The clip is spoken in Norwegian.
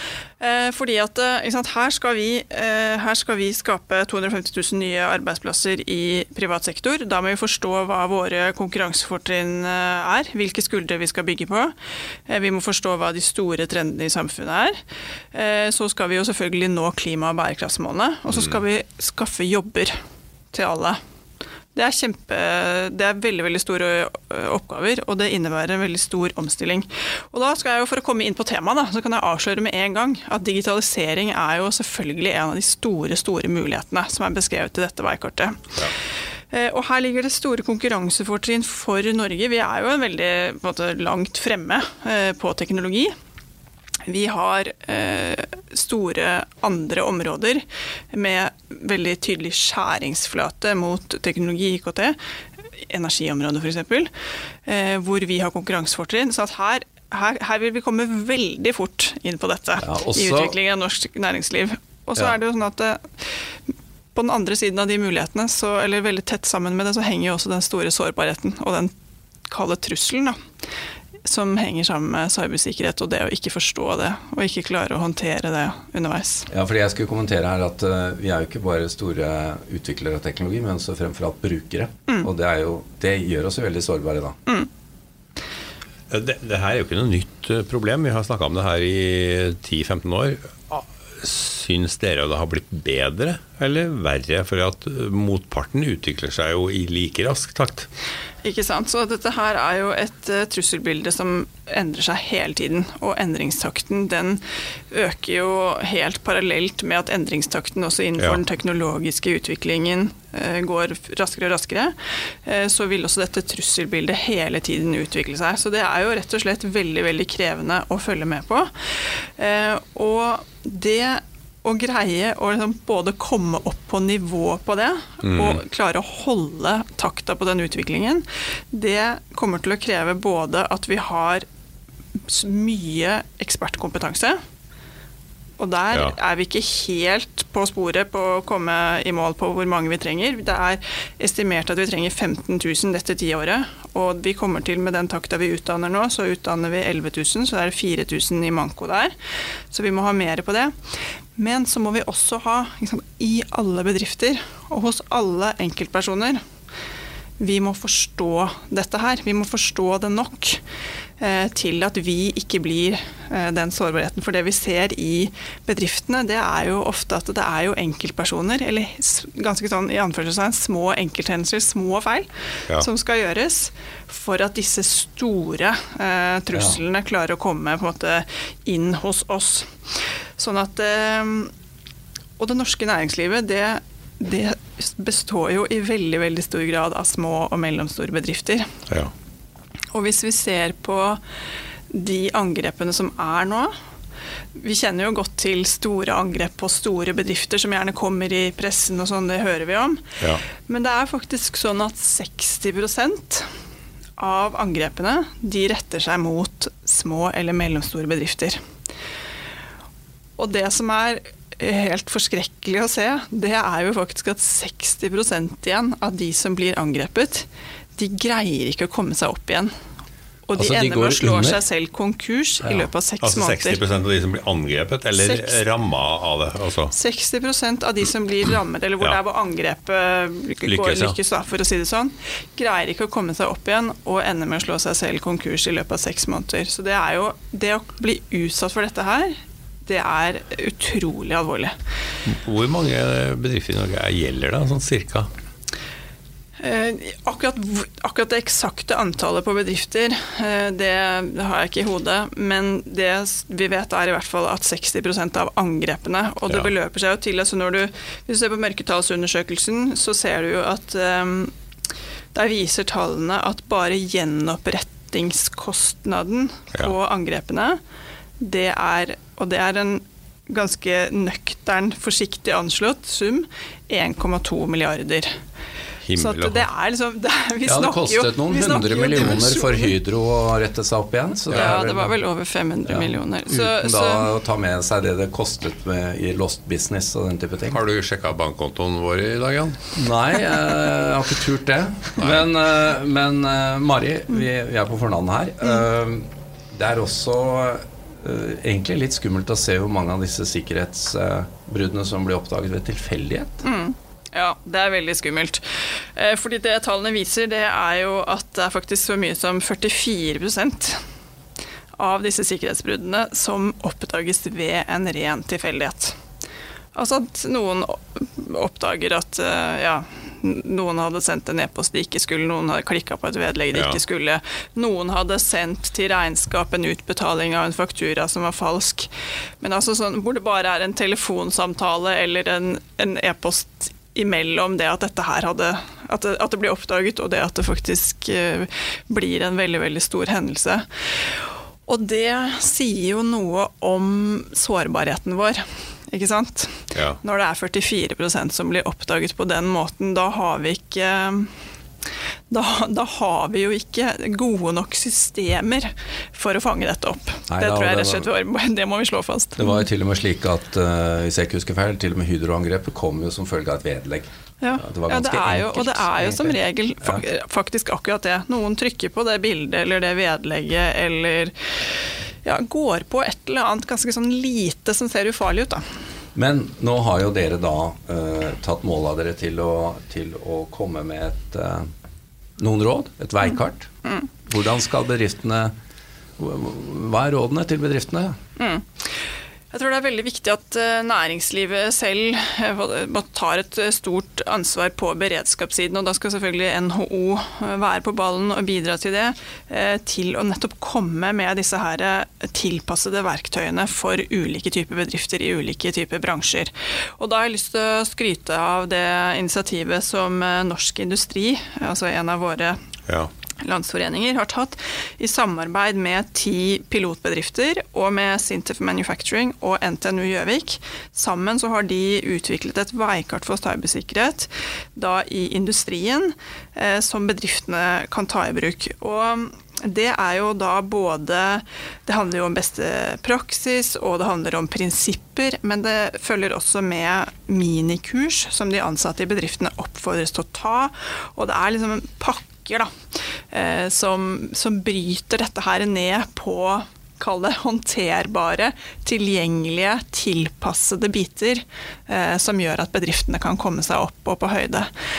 Eh, fordi at eh, sant, her, skal vi, eh, her skal vi skape 250 000 nye arbeidsplasser i privat sektor. Da må vi forstå hva våre konkurransefortrinn er, hvilke skuldre vi skal bygge på. Vi må forstå hva de store trendene i samfunnet er. Eh, så skal vi jo selvfølgelig nå klima- og bærekraftsmålene. Og så skal vi skaffe jobber til alle. Det er, kjempe, det er veldig veldig store oppgaver, og det innebærer en veldig stor omstilling. Og da skal jeg jo For å komme inn på temaet, da, så kan jeg avsløre med en gang at digitalisering er jo selvfølgelig en av de store store mulighetene som er beskrevet i dette veikartet. Ja. Og her ligger det store konkurransefortrinn for Norge. Vi er jo en veldig på en måte, langt fremme eh, på teknologi. Vi har eh, store andre områder med veldig tydelig skjæringsflate mot teknologi IKT, energiområdet f.eks., eh, hvor vi har konkurransefortrinn. Så at her, her, her vil vi komme veldig fort inn på dette Ja, også- i utviklingen av norsk næringsliv. Og så Ja. er det jo sånn at eh, på den andre siden av de mulighetene, så, eller veldig tett sammen med det, så henger jo også den store sårbarheten og den kalde trusselen, da. Som henger sammen med cybersikkerhet og det å ikke forstå det, og ikke klare å håndtere det underveis. Ja, fordi jeg skulle kommentere her at uh, vi er jo ikke bare store utviklere av teknologi, men også fremfor alt brukere. Mm. Og det, er jo, det gjør oss jo veldig sårbare da. Mm. Det, det her er jo ikke noe nytt eh, problem. Vi har snakka om det her i 10-15 år. Syns dere det har blitt bedre eller verre? For at eh, motparten utvikler seg jo i like rask takt. Ikke sant? Så dette her er jo et uh, trusselbilde som endrer seg hele tiden. Og endringstakten den øker jo helt parallelt med at endringstakten også innenfor Ja. den teknologiske utviklingen uh, går raskere og raskere. Uh, så vil også dette trusselbildet hele tiden utvikle seg. Så det er jo rett og slett veldig, veldig krevende å følge med på. Og det å greie å liksom både komme opp på nivå på det, og klare å holde takta på den utviklingen, det kommer til å kreve både at vi har mye ekspertkompetanse, og der Ja. er vi ikke helt på sporet på å komme i mål på hvor mange vi trenger. Det er estimert at vi trenger 15 000 dette tiåret. Og vi kommer til med den takta vi utdanner nå, så utdanner vi 11 000, så det er 4000 i manko der. Så vi må ha mer på det. Men så må vi også ha liksom, i alle bedrifter og hos alle enkeltpersoner vi må forstå dette her. Vi må forstå det nok eh, til at vi ikke blir eh, den sårbarheten. For det vi ser i bedriftene, det er jo ofte at det er jo enkeltpersoner, eller ganske sånn i anførselstegn små enkelthendelser, små feil, ja. som skal gjøres for at disse store eh, truslene ja. klarer å komme på en måte inn hos oss. Sånn at eh, Og det norske næringslivet, det det består jo i veldig veldig stor grad av små og mellomstore bedrifter. Ja. Og hvis vi ser på de angrepene som er nå Vi kjenner jo godt til store angrep på store bedrifter som gjerne kommer i pressen og sånn, det hører vi om. Ja. Men det er faktisk sånn at 60% av angrepene de retter seg mot små eller mellomstore bedrifter. Og det som er helt forskrekkelig å se, det er jo faktisk at 60 igjen av de som blir angrepet, de greier ikke å komme seg opp igjen. Og de altså, ender med å slå under. seg selv konkurs ja. i løpet av seks altså måneder. 60 av de som blir angrepet, eller 6, ramma av det? Også. 60% av de som blir rammet, eller hvor ja. det er hvor angrepet lykkes, lykkes da, for å si det sånn, greier ikke å komme seg opp igjen og ender med å slå seg selv konkurs i løpet av seks måneder. Så det er jo det å bli utsatt for dette her, det er utrolig alvorlig. Hvor mange bedrifter i Norge gjelder det, sånn cirka? Eh, akkurat, akkurat, det eksakte antallet på bedrifter, eh, det har jeg ikke i hodet. Men det vi vet er i hvert fall at 60% av angrepene, og det ja. beløper seg jo til altså når du, Hvis du ser på mørketallsundersøkelsen, så ser du jo at um, der viser tallene at bare gjenopprettingskostnaden ja. på angrepene det er, og det er en ganske nøktern, forsiktig anslått sum, 1,2 milliarder. Himmel så det er liksom det, vi Ja, det kostet jo, noen hundre millioner for Hydro å rette seg opp igjen. Det ja, det var vel over 500 ja, millioner. Så, uten da å ta med seg det det kostet med, i lost business og den type ting. Har du sjekka bankkontoen vår i dag, Jan? Nei, jeg har ikke turt det. Men, eh, men, eh, Mari, vi, vi er på fornavnet her. Mm. Eh, det er også egentlig litt skummelt å se hvor mange av disse sikkerhetsbruddene som blir oppdaget ved tilfeldighet. Mm. Ja, det er veldig skummelt. Eh, fordi det tallene viser, det er jo at det er faktisk så mye som 44% av disse sikkerhetsbruddene som oppdages ved en ren tilfeldighet. Altså at noen oppdager at eh, ja, noen hadde sendt en e-post de ikke skulle, noen hadde klikka på et vedlegg de ja. ikke skulle. Noen hadde sendt til regnskap en utbetaling av en faktura som var falsk. Men altså sånn, hvor det bare er en telefonsamtale eller en e-post imellom det at dette her hadde at det, at det, blir oppdaget, og det at det faktisk uh, blir en veldig, veldig stor hendelse. Og det sier jo noe om sårbarheten vår. Ikke sant? Ja. Når det er 44% som blir oppdaget på den måten, da har vi ikke da, da, har vi jo ikke gode nok systemer for å fange dette opp. Nei, det tror jeg rett og slett var, det må vi slå fast. Det var jo til og med slik at uh, hvis jeg ikke husker feil, til og med Hydro-angrepet kom jo som følge av et vedlegg. Ja, det ja det jo, og det er jo som regel faktisk akkurat det. Noen trykker på det bildet eller det vedlegget eller ja, går på et eller annet ganske sånn lite som ser ufarlig ut. da. Men nå har jo dere da uh, tatt mål av dere til å, til å komme med et, uh, noen råd, et veikart. Mm. Mm. Hvordan skal bedriftene Hva er rådene til bedriftene? Mm. Jeg tror det er veldig viktig at eh, næringslivet selv eh, tar et eh, stort ansvar på beredskapssiden. Og da skal selvfølgelig NHO være på ballen og bidra til det. Til å nettopp komme med disse her tilpassede verktøyene for ulike typer bedrifter i ulike typer bransjer. Og da har jeg lyst til å skryte av det initiativet som Norsk Industri, altså en av våre ja landsforeninger har tatt i samarbeid med ti pilotbedrifter og med Sintef Manufacturing og NTNU Gjøvik. Sammen så har de utviklet et veikart for cybersikkerhet da i industrien eh, som bedriftene kan ta i bruk. Og det er jo da både Det handler jo om beste praksis, og det handler om prinsipper, men det følger også med minikurs som de ansatte i bedriftene oppfordres til å ta. Og det er liksom en pakke da, som, som bryter dette her ned på kall det håndterbare, tilgjengelige, tilpassede biter eh, som gjør at bedriftene kan komme seg opp og på høyde.